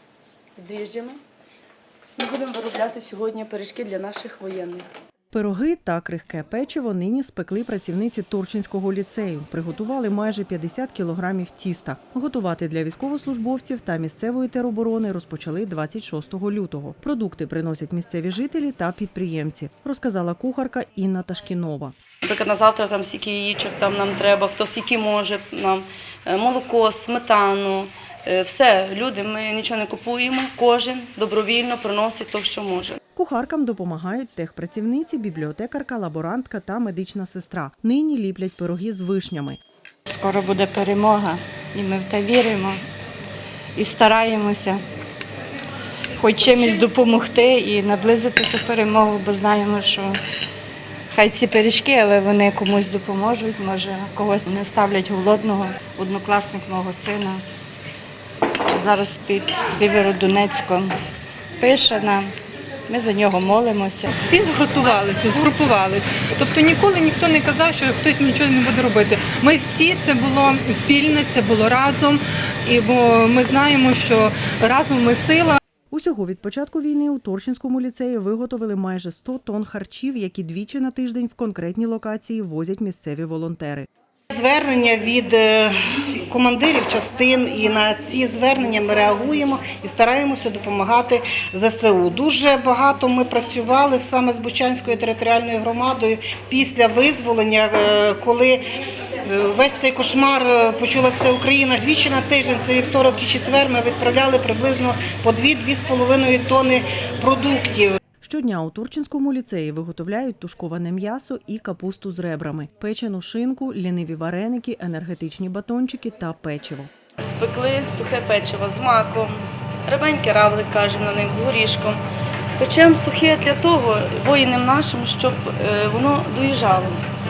з дріжджами. Ми будемо виробляти сьогодні пиріжки для наших воєнних. Пироги та крихке печиво нині спекли працівниці Турчинського ліцею. Приготували майже 50 кілограмів тіста. Готувати для військовослужбовців та місцевої тероборони розпочали 26 лютого. Продукти приносять місцеві жителі та підприємці, розказала кухарка Інна Ташкінова. Наприклад, на завтра там скільки яєчок там нам треба, хто скільки може нам е, молоко, сметану. Е, Все, люди, ми нічого не купуємо, кожен добровільно приносить те, що може. Кухаркам допомагають техпрацівниці, бібліотекарка, лаборантка та медична сестра. Нині ліплять пироги з вишнями. Скоро буде перемога, і ми в те віримо і стараємося хоч чимось допомогти і наблизити ту перемогу, бо знаємо, що хай ці пиріжки, але вони комусь допоможуть, може когось не ставлять голодного. Однокласник мого сина зараз під Сєвєродонецьком пише нам. Ми за нього молимося. Всі згуртувалися, згрупувалися. Тобто ніколи ніхто не казав, що хтось нічого не буде робити. Ми всі це було спільне, це було разом, і бо ми знаємо, що разом ми сила. Усього від початку війни у Торчинському ліцеї виготовили майже 100 тонн харчів, які двічі на тиждень в конкретні локації возять місцеві волонтери. Звернення від е, командирів частин, і на ці звернення ми реагуємо і стараємося допомагати ЗСУ. Дуже багато ми працювали саме з Бучанською територіальною громадою після визволення, е, коли е, весь цей кошмар е, почула вся Україна. Двічі на тиждень, це вівторок і четвер, ми відправляли приблизно по 2-2,5 тонни продуктів. Щодня у Турчинському ліцеї виготовляють тушковане м'ясо і капусту з ребрами, печену шинку, ліниві вареники, енергетичні батончики та печиво. Спекли сухе печиво з маком, ребеньки равлик, кажемо на ним, з горішком. Печемо сухе для того, воїнам нашим, щоб е, воно доїжджало,